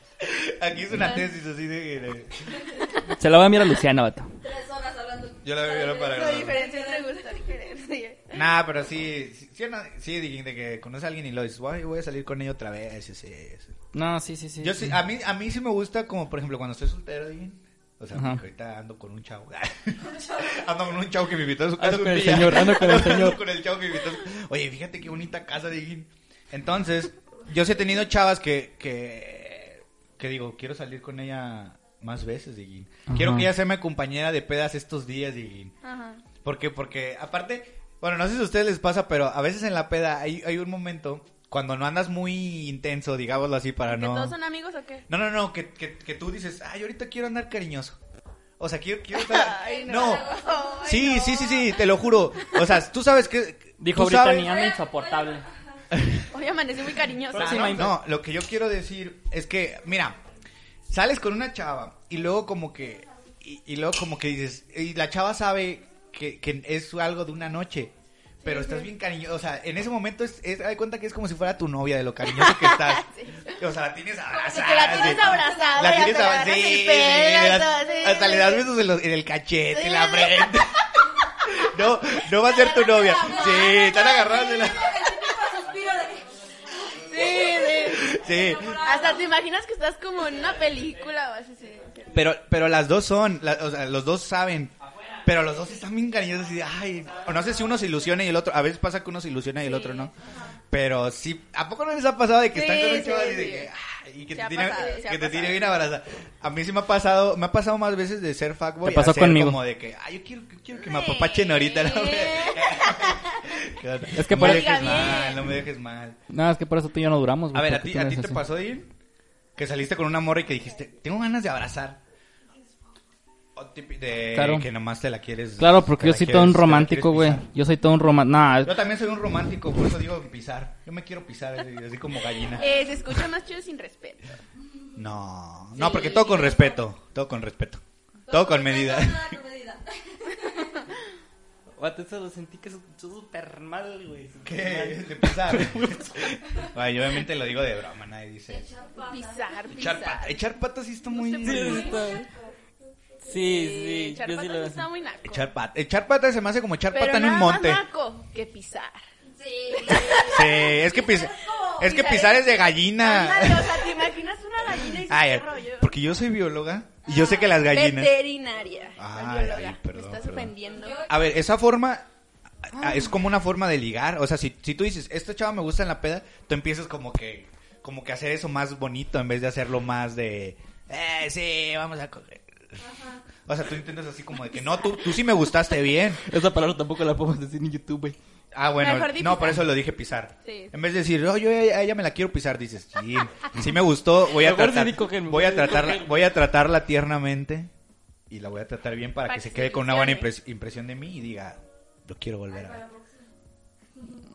Aquí es una tesis así de... de- Se la voy a mirar a Luciana, vato. 3 horas hablando. Yo la voy a ver para La grabar. diferencia entre gustar y querer. sí. Nah, pero sí, sí, sí, no- sí, de, de que conoces a alguien y lo dices, "Ay, voy a salir con ella otra vez. Sí, sí, sí. No, sí, sí, sí. Yo sí, a mí, a mí sí me gusta como, por ejemplo, cuando estoy soltero, ¿sí? o sea, Ajá. porque ahorita ando con un chavo. ando con un chavo que me invitó a su casa Ando un con el día. señor, ando con el señor. con el chavo que me invitó. a su- Oye, fíjate qué bonita casa, Digin. Entonces, yo sí he tenido chavas que, que, que digo, quiero salir con ella más veces, Digin. Quiero Ajá. que ella sea mi compañera de pedas estos días, Digin. Ajá. Porque, porque, aparte, bueno, no sé si a ustedes les pasa, pero a veces en la peda hay, hay un momento cuando no andas muy intenso, digámoslo así, para ¿Que no... todos son amigos o qué? No, no, no, que, que, que tú dices, ay, ahorita quiero andar cariñoso. O sea, quiero, quiero estar... Ay, no. no. Sí, sí, sí, sí, te lo juro. O sea, tú sabes que... Dijo tú sabes- Brittany, anda insoportable. Hoy amanecí muy cariñosa. Ah, Próxima no, imp- no, lo que yo quiero decir es que, mira, sales con una chava y luego como que, y, y luego como que dices, y la chava sabe que, que es algo de una noche, pero estás bien cariñoso, o sea, en ese momento es, es, haz de cuenta que es como si fuera tu novia de lo cariñoso que estás, o sea, la tienes abrazada. que la tienes sí. abrazada, La ya tienes te abrazada, agarras sí, el sí, pelo, le das- todo, sí. hasta le das besos en, los- en el cachete, en la Sí. frente. No, no va a ser tu novia. Sí, están agarradas de la... El típico suspiro de que, Sí, sí. Sí, Hasta te imaginas que estás como en una película o así. Sí. Pero, pero las dos son, la- o sea, los dos saben. Pero los dos están bien cariñosos y, ay, o no sé si uno se ilusiona y el otro, a veces pasa que uno se ilusiona y el otro no. Pero sí, ¿a poco no les ha pasado de que Sí, están con un sí, chaval y de sí. que, ay, y que Se te ha tiene, pasado, se ha que te tiene pasado. bien abrazada? A mí sí me ha pasado, me ha pasado más veces de ser fuckboy. Te pasó a ser conmigo. Como de que, ay, yo quiero, yo quiero que me apapachen ahorita. ¿no? Es que no me por- dejes Oiga, bien. mal, no me dejes mal. No, es que por eso tú y yo no duramos. A güey, ver, ¿a porque ti, tú a no ti eres te así. pasó de ir? Que saliste con una morra y que dijiste, tengo ganas de abrazar. O tipi- de Claro. que nomás te la quieres. Claro, porque te yo la soy quieres- todo un te la quieres romántico, güey. pisar. Yo soy todo un romántico. Yo también soy un romántico, por eso digo pisar. Yo me quiero pisar, así, así como gallina. Eh, se escucha más chido sin respeto. No, no, porque todo con respeto. Todo con respeto. Todo con medida. Nada con medida. Vato, eso lo sentí que es súper mal, güey. ¿Qué? De pisar. Ay, obviamente lo digo de broma, nadie dice. Echar Pisar, pisar. patas. Echar patas sí está muy. Sí, sí, Echar yo sí patas lo está muy naco. Echar patas. Echar patas se me hace como echar Pero pata en nada un monte. más naco que pisar. Sí. Sí, es que pisar es que pisar es de Ándale, o gallina. sea, te imaginas una gallina y dices, Ay, "Qué rollo. porque yo soy bióloga y yo sé que las gallinas. Veterinaria. Ay, bióloga. ay, perdón, Me estás perdón. ofendiendo. A ver, esa forma ah, es como una forma de ligar, o sea, si, si tú dices, "Esta chava me gusta en la peda", tú empiezas como que como que hacer eso más bonito en vez de hacerlo más de eh, sí, vamos a coger. O sea, tú intentas así como de que no, tú, tú sí me gustaste bien. Esa palabra tampoco la podemos decir en YouTube, güey. Ah, bueno, Mejor di no, pisar. por eso lo dije pisar. Sí. En vez de decir, oh, yo a ella, a ella me la quiero pisar, dices, sí, sí me gustó, voy a Mejor sí tratar, di cogerme, voy a mejor di tratarla, cogerme. voy a tratarla tiernamente y la voy a tratar bien para, Para que se que quede se con una buena ilusione. impres- impresión de mí y diga, lo quiero volver a ver.